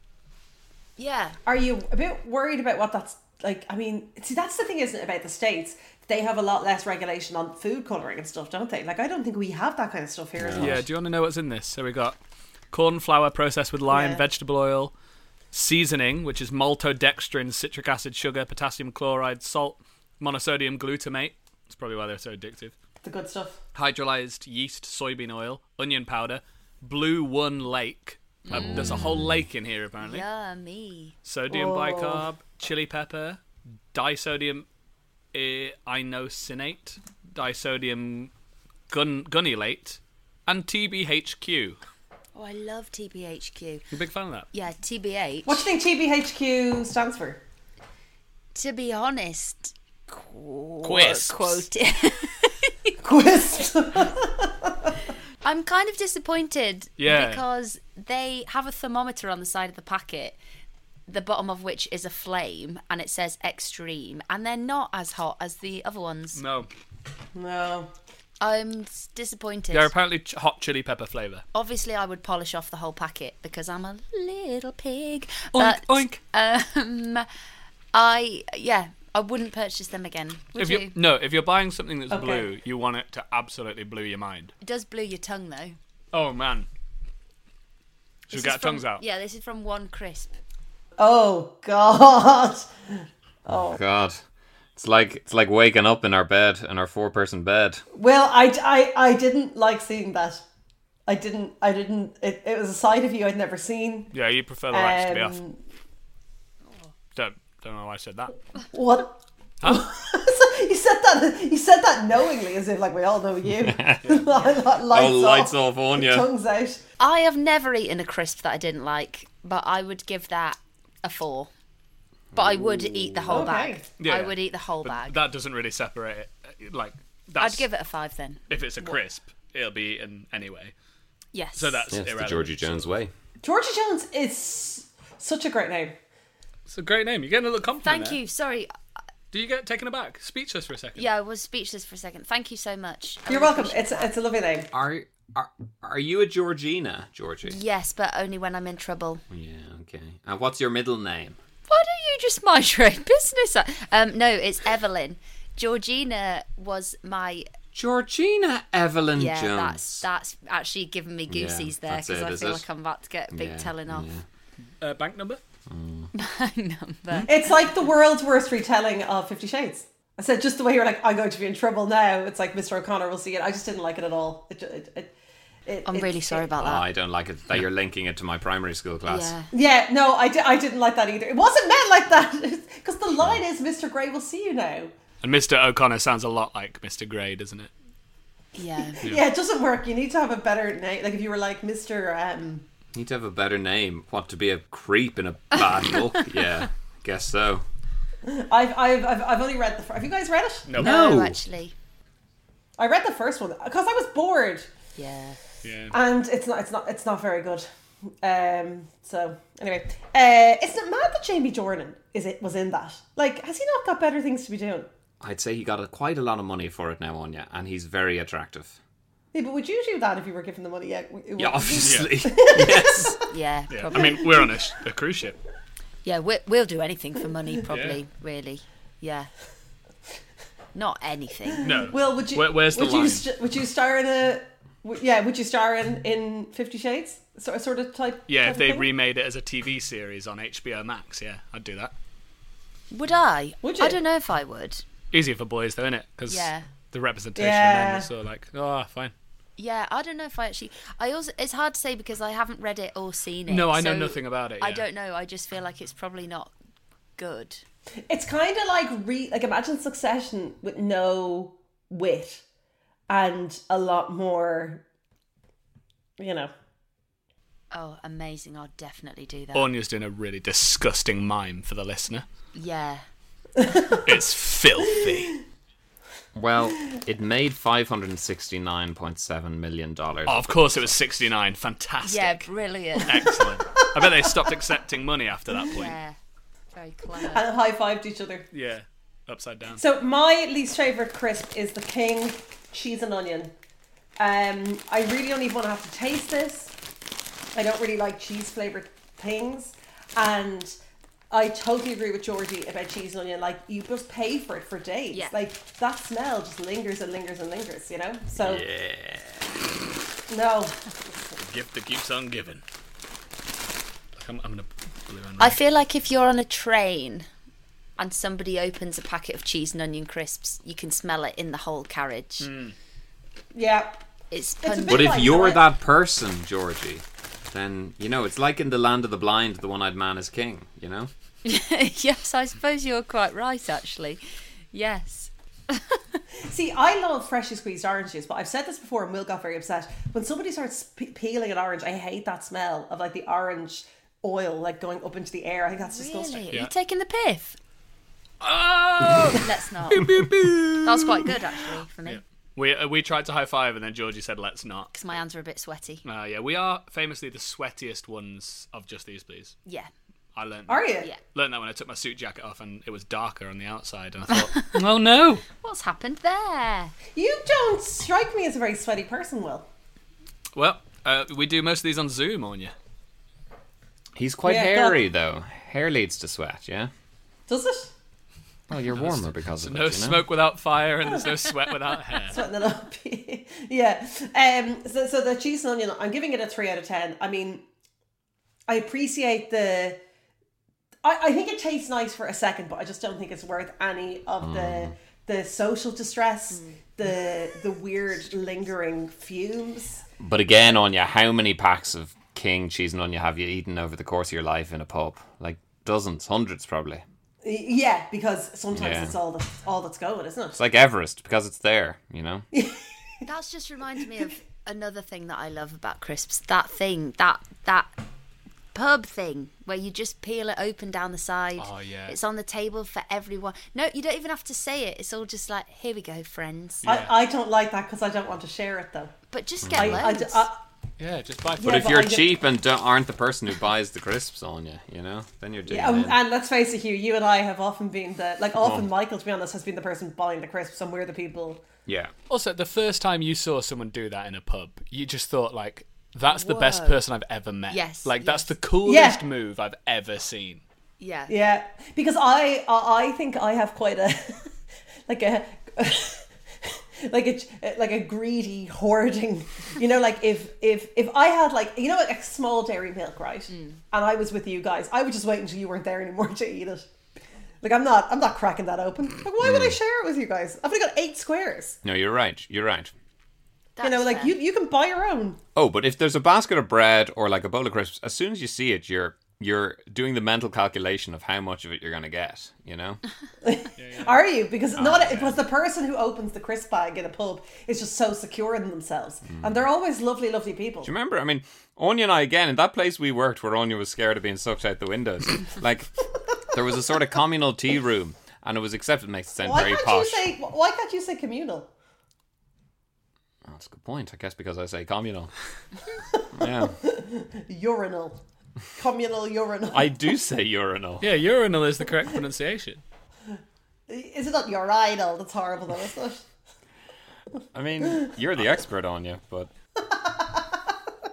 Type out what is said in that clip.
Yeah. Are you a bit worried about what that's like? I mean, see, that's the thing, isn't it, about the states? They have a lot less regulation on food coloring and stuff, don't they? Like, I don't think we have that kind of stuff here. as much. Yeah. Do you want to know what's in this? So we got corn flour processed with lime, Yeah. vegetable oil, seasoning, which is maltodextrin, citric acid, sugar, potassium chloride, salt, monosodium glutamate. That's probably why they're so addictive. The good stuff. hydrolyzed yeast, soybean oil, onion powder, blue one lake. Uh, there's a whole lake in here apparently. Uh, Yummy. Sodium Oh. bicarb, chili pepper, disodium I- inosinate, disodium gun- gunnylate, and TBHQ. Oh, I love TBHQ. You a big fan of that? Yeah, TBH. What do you think TBHQ stands for? To be honest, qu- Quisps. quote. Quist. I'm kind of disappointed Yeah. because they have a thermometer on the side of the packet, the bottom of which is a flame, and it says extreme, and they're not as hot as the other ones. No, No. I'm s- disappointed. they're apparently ch- hot chili pepper flavor. Obviously, I would polish off the whole packet because I'm a little pig. Oink, but, Um, I yeah, I wouldn't purchase them again. Would If you? you no, if you're buying something that's Okay. blue, you want it to absolutely blow your mind. It does blew your tongue though. Oh man, should we This get is our from- tongues out? Yeah, this is from one crisp. Oh God. Oh. Oh, God. It's like it's like waking up in our bed, in our four person bed. Well, I, I, I didn't like seeing that. I didn't. I didn't. It, it was a side of you I'd never seen. Yeah, you prefer the lights to be off. Um, Don't don't know why I said that. What? you said that. You said that knowingly, as if like we all know you. lights oh, lights off. off on you. Tongues out. I have never eaten a crisp that I didn't like, but I would give that a four. But I would eat the whole Okay. bag. Yeah, I yeah. would eat the whole bag. That doesn't really separate it. Uh, Like that's, I'd give it a five then. if it's a crisp, it'll be eaten anyway. Yes. So that's Yes, the irrelevant. Georgie Jones way. Georgia Jones is such a great name. It's a great name. You're getting a little compliment. Thank there. you. Sorry. Do you get taken aback? Speechless for a second. Yeah, I was speechless for a second. Thank you so much. I You're really welcome. appreciate It's it's a lovely name. Are are are you a Georgina, Georgie? it. Yes, but only when I'm in trouble. Oh, Yeah, okay. And what's your middle name? Why don't you just mind your own business? Um, no, it's Evelyn. Georgina was my Georgina Evelyn yeah. Jones. That's that's actually given me goosies there that's it, because I is feel it? like I'm about to get a big Yeah, telling off Uh, bank number? number. It's like the world's worst retelling of Fifty Shades. I said just the way you're like, I'm going to be in trouble now. It's like Mr. O'Connor will see it. I just didn't like it at all. It, it, it, it, I'm it- really sorry it- about Oh, that. I don't like it that you're linking it to my primary school class. Yeah. Yeah, no, I, di- I didn't like that either. It wasn't meant like that because the line is, "Mr. Grey will see you now." And Mr. O'Connor sounds a lot like Mr. Grey, doesn't it? Yeah. Yeah. it doesn't work. You need to have a better name. Like if you were like Mr. Um, You need to have a better name. What to be a creep and a bad look? Yeah, guess so. I've, I've I've I've only read the. Fir- have you guys read it? No, actually. I read the first one because I was bored, Yeah. Yeah. and it's not it's not it's not very good. Um. So anyway, uh, isn't it mad that Jamie Jordan is it was in that? Like, has he not got better things to be doing? I'd say he got a, quite a lot of money for it now, Anya, and he's very attractive. Yeah, but would you do that if you were given the money? Yeah. w- w- Yeah, obviously. yes. Yeah. yeah. I Probably. mean, we're on a, sh- a cruise ship. yeah. we we'll do anything for money. Probably. Really. Yeah. Not anything. No. Will, would you? Where- where's the would line? You st- would you star in a? w- Yeah, would you star in in Fifty Shades? Sort sort of type. yeah, type if of they thing? remade it as a TV series on HBO Max, yeah, I'd do that. Would I? Would I you? don't know if I would. Easier for boys, though, innit? Because Yeah. the representation Yeah. then is sort of like, oh, fine. Yeah, I don't know if I actually. I also it's hard to say because I haven't read it or seen it. No, I know so nothing about it. I yeah. don't know. I just feel like it's probably not good. It's kind of like re like imagine Succession with no wit and a lot more, you know. Oh, amazing! I'll definitely do that. Anya's doing a really disgusting mime for the listener. yeah. It's filthy. Well, it made five hundred and sixty-nine point seven million dollars. Oh, of course, it was 69. Fantastic. Yeah, brilliant. Excellent. I bet they stopped accepting money after that point. yeah. Very clever. And high fived each other. Yeah. Upside down. So my least favorite crisp is the king cheese and onion. Um, I really don't even want to have to taste this. I don't really like cheese flavored things, and I totally agree with Georgie about cheese and onion. Like you just pay for it for days. Yeah. Like that smell just lingers and lingers and lingers. You know. So no, gift that keeps on giving. Like, I'm, I'm gonna blue and I red. feel like if you're on a train and somebody opens a packet of cheese and onion crisps, you can smell it in the whole carriage. Mm. yeah. It's a pungent. But bit if like you're that. that person, Georgie, then you know it's like in the land of the blind, the one-eyed man is king. You know. yes, I suppose you're quite right, actually. Yes. See, I love freshly squeezed oranges, but I've said this before, and Will got very upset when somebody starts pe- peeling an orange. I hate that smell of like the orange oil like going up into the air. I think that's disgusting. Really? Are Yeah. you taking the pith? Oh! Let's not. that was quite good, actually, for me. We uh, we tried to high five, and then Georgie said, "Let's not." because my hands are a bit sweaty. Uh, yeah, we are famously the sweatiest ones of just these, please. Yeah. I learned Are you? Yeah. learned that when I took my suit jacket off, and it was darker on the outside, and I thought, "Oh no!" What's happened there? You don't strike me as a very sweaty person, Will. Well, uh, we do most of these on Zoom, aren't you? He's quite Yeah, hairy though. Hair leads to sweat, yeah. Does it? Well, you're warmer because of No it. You know? smoke without fire, and there's no sweat without hair. Sweating it up. yeah. Um. So, so the cheese and onion, I'm giving it a three out of ten. I mean, I appreciate the. I, I think it tastes nice for a second, but I just don't think it's worth any of Mm. the the social distress, the the weird lingering fumes. But again, Anya, how many packs of King cheese and onion have you eaten over the course of your life in a pub? Like dozens, hundreds probably. Y- Yeah, because sometimes Yeah. it's all that's all that's going, isn't It's it? like Everest because it's there, you know. That's just reminded me of another thing that I love about crisps. That thing, that that pub thing where you just peel it open down the side. Oh, yeah. It's on the table for everyone. No, you don't even have to say it. It's all just like, here we go, friends. I, I don't like that because I don't want to share it though. But just get I, I, loads. I- Yeah, just buy. But Yeah, if but you're I get- cheap and don't, aren't the person who buys the crisps on you, you know, then you're doing Yeah, um, it. and let's face it, Hugh. You and I have often been the like often Oh. Michael, to be honest, has been the person buying the crisps, and we're the people. yeah. Also, the first time you saw someone do that in a pub, you just thought like, "That's the best Whoa. person I've ever met." Yes, like that's yes. the coolest move I've ever seen. yeah. Yeah, because I I I think I have quite a like a. Like a like a greedy hoarding, you know. Like if if if I had like you know like a small dairy milk, right? Mm. And I was with you guys, I would just wait until you weren't there anymore to eat it. Like I'm not I'm not cracking that open. Like why would I Mm. share it with you guys? I've only got eight squares. No, you're right. You're right. you know, That's like fair. you you can buy your own. Oh, but if there's a basket of bread or like a bowl of crisps, as soon as you see it, you're you're doing the mental calculation of how much of it you're going to get, you know? Are you? Because Ah, not because the person who opens the crisp bag in a pub is just so secure in themselves, and they're always lovely, lovely people. Mm. Do you remember? I mean, Anya and I again in that place we worked where Anya was scared of being sucked out the windows. like there was a sort of communal tea room, and it was accepted. Makes it sound Why very can't posh. you say? Why can't you say communal? Oh, that's a good point. I guess because I say communal. yeah, Urinal, communal urinal. I do say urinal. Yeah, urinal is the correct pronunciation. Is it not urinal? That's horrible, though, isn't it? I mean, you're the expert, Anya, but